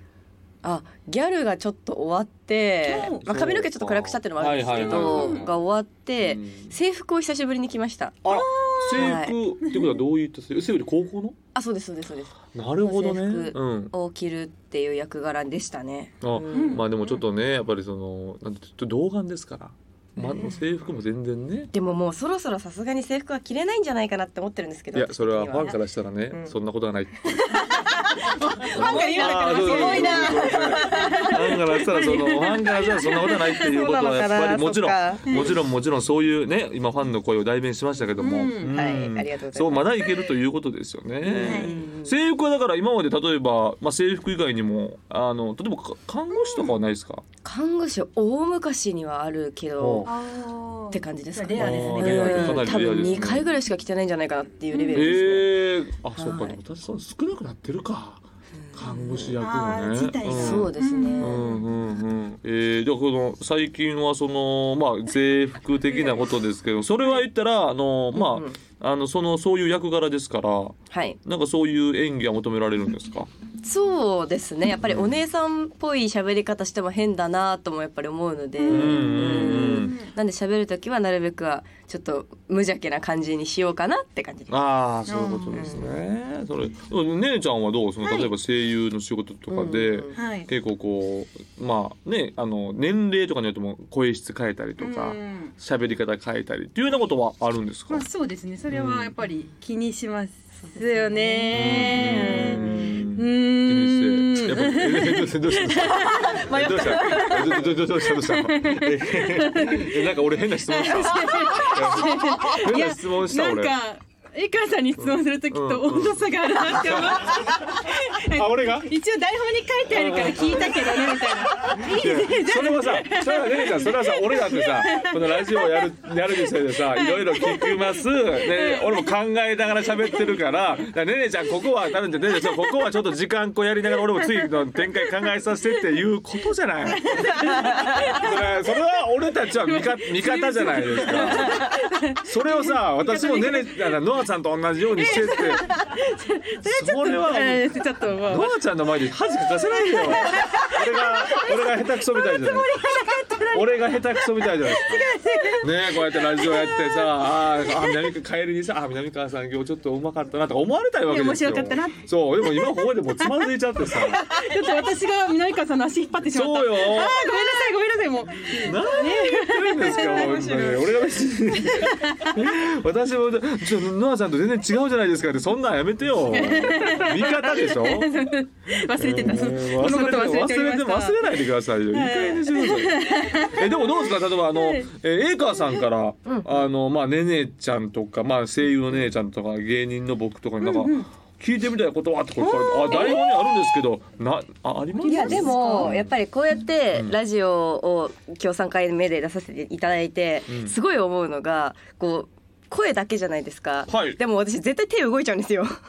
あギャルがちょっと終わっておう、まあ、髪の毛ちょっと暗くしたっていうのもあるんですけはいはいはいどはいが終わってうん制服を久しぶりに着ましたあら制服ってことはどういった制服制服で高校のあそうですそうですそうですなるほどね制服うんを着るっていう役柄でしたね。あうんまあでもちょっとねやっぱりそのなんてちょっと童顔ですからまあ制服も全然ねでももうそろそろさすがに制服は着れないんじゃないかなって思ってるんですけどいやそれはファンかららしたらね、うんそんなことはない。ファンが言うんだけどすごいなあーそうそうそうそうファンからしたらそのファン からしたらそんなことはないっていうことはやっぱりもちろん。もちろんもちろんそういうね今ファンの声を代弁しましたけども、うんうんはいありがとうございますそうまだいけるということですようね。ん制服はだから今まで例えばまあ制服以外にもあの例えばか看護師とかはないですか。看護師は大昔にはあるけどあって感じですかレアですあね。ーレアですうかなんり多レア分ですね2回ぐらいしか着てないんじゃないかなっていうレベルですえねえあそうかはいでも私そう少なくなってるか看護師役あのーね。自体がんそうですねうんうんうん、えー、じゃあこの最近はそのまあ制服的なことです けどそれは言ったらあのまうんうんああのそのそういう役柄ですからはいなんかそういう演技は求められるんですかそうですねやっぱりお姉さんっぽい喋り方しても変だなともやっぱり思うのでうんうんうんなんで喋る時はなるべくはちょっと無邪気な感じにしようかなって感じですああそういうことですねそれ姉ちゃんはどうそのはい例えば声優の仕事とかで、うんはい。結構こうまあねあの年齢とかによっても声質変えたりとかうん喋り方変えたりっていうようなことはあるんですかまあ、そうですね。それはやっぱり気にしますよね。うんう気にして。やっぱん。えどうしたどうした。どうした。どうしたどうしたどうした。えなんか俺変な質問した。変な質問したなん俺。あか。えかさんに質問するときと温度差があるなって思って、俺が。一応台本に書いてあるから聞いたけどねみたいな。いやそれはさ、それはねえちゃん、それはさ、俺だってさ、このラジオやる、やるにせいでさ、いろいろ聞きます。ね、俺も考えながら喋ってるから、だからねねちゃん、ここは、多分ねねちゃん、ここはちょっと時間こうやりながら、俺も次の展開考えさせてっていうことじゃない。それ、それは俺たちは味 方、味方じゃないですか。それをさ、私もねね、あの、ノアちゃんと同じようにしてって。それは。えーちょっともうノアちゃんの前で恥かかせないでよ。俺が俺が下手くそみたいじゃない。俺が下手くそみたいじゃないですか。ねえこうやってラジオやってさ、あーあ南川帰りにさ、あ南川さん今日ちょっとうまかったなとか思われたいわけですよ。面白かったな。そうでも今ここでもうつまずいち ゃってさ。ちょっと私が南川さんの足引っ張ってしまった。そうよあーごめんなさいごめんなさいもう。何言ってるんですか本当に。俺が別に私もちょノアちゃんと全然違うじゃないですかってそんなんやめてよ。 味方でしょ。忘れてた。そえーそのことを忘れておりました。忘れて忘れないでくださいよ。いい加減にしろよ。えでもどうですか例えばあの、えー、エイカーさんから、あのまあねねちゃんとかまあ声優のねねちゃんとか芸人の僕とかになんか、聞いてみたいことはってこれあ台本にあるんですけどなああります。いやでもやっぱりこうやってラジオを今日3回目で出させていただいてうんすごい思うのがこう声だけじゃないですか、はいでも私絶対手動いちゃうんですよ